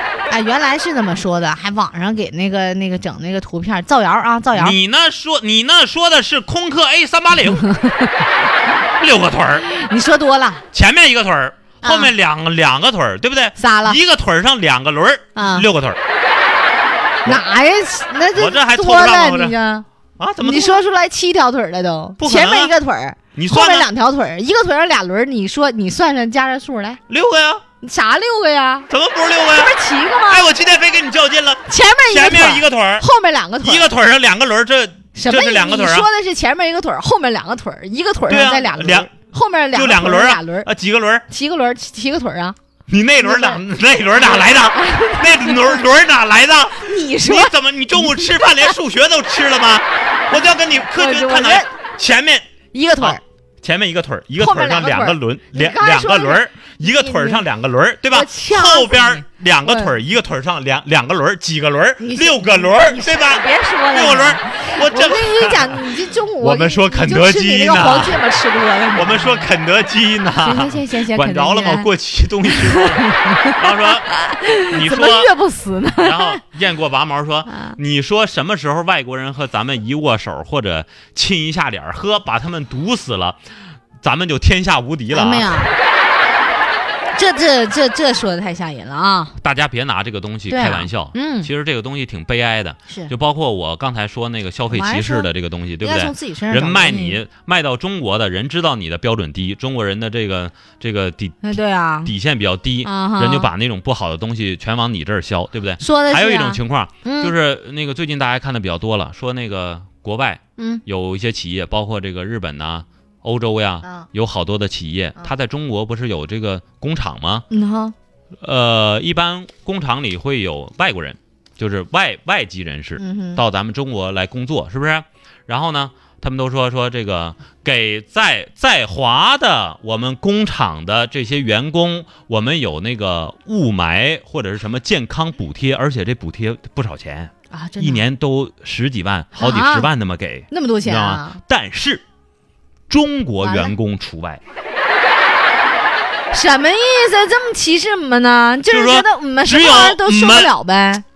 哎，原来是这么说的，还网上给那个那个整那个图片造谣啊，造谣。你那说你那说的是空客 A 三八 零，六个腿儿，你说多了，前面一个腿儿，啊后面两个、两个腿儿，对不对？仨了一个腿儿上两个轮儿，啊六个腿儿哪呀？那我这还凑不多上了，我这你这啊？怎么你说出来七条腿了都不，可能前啊面一个腿儿，你后算面呢？两条腿儿，一个腿上俩轮儿，你说你算算加上数来，六个呀？啥六个呀？怎么不是六个这呀不？是七个吗？哎，我今天非跟你较劲了，前面哎前一个腿面一儿，个腿儿，后面两个腿儿，一个腿儿上两个轮儿，这什么这意是思？两个腿儿啊你说的是前面一个腿儿，后面两个腿儿，一个腿儿对啊上再俩轮儿，两后面就两两个个腿轮儿儿俩轮儿，啊几个轮儿？七个轮儿七七个腿儿啊！你那轮儿哪那轮儿哪来的？那轮儿轮儿哪 来的？你说你怎么你中午吃饭连数学都吃了吗？我就要跟你科学我探讨一下我前面一个腿儿啊，前面一个腿儿，一个后腿儿面上两两个个腿轮，你两刚才两说个的轮儿，一个腿儿上两个轮儿，对吧我掐？死后你边儿两个嗯腿儿，一个腿儿上两两个轮儿，几个轮儿？你六个轮儿，你对 吧？别说了，六个轮儿，我我跟这你讲，你这中午我们说肯德基呢你就吃你那个黄芥末吃多了，你我们说肯德基呢，行行行行行，管着了吗？肯德基过期东西吃多了。然后说，你怎么说，越不死呢？然后雁过拔毛说啊，你说什么时候外国人和咱们一握手或者亲一下脸儿，呵，把他们毒死了，咱们就天下无敌了没啊！有，这这这这说的太吓人了啊！大家别拿这个东西对啊开玩笑，嗯其实这个东西挺悲哀的，是，就包括我刚才说那个消费歧视的这个东西，对应不该对从？自己身上人找卖原因，你卖到中国的人知道你的标准低，中国人的这个这个底哎，对啊，底线比较低，啊哈人就把那种不好的东西全往你这儿销，对不对？说的是啊还有一种情况嗯就是那个最近大家看的比较多了，说那个国外嗯有一些企业，包括这个日本呐、欧洲呀，啊有好多的企业嗯，它在中国不是有这个工厂吗？嗯哼呃，一般工厂里会有外国人，就是外外籍人士嗯哼到咱们中国来工作，是不是？然后呢，他们都说说这个给在在华的我们工厂的这些员工，我们有那个雾霾或者是什么健康补贴，而且这补贴不少钱，啊，真的一年都十几万、好几十万那么给，那么多钱你知道啊吗？？但是中国完了员工除外。什么意思？这么歧视我们呢？就就是是觉说得我们什只么有玩意儿都受我不们了呗，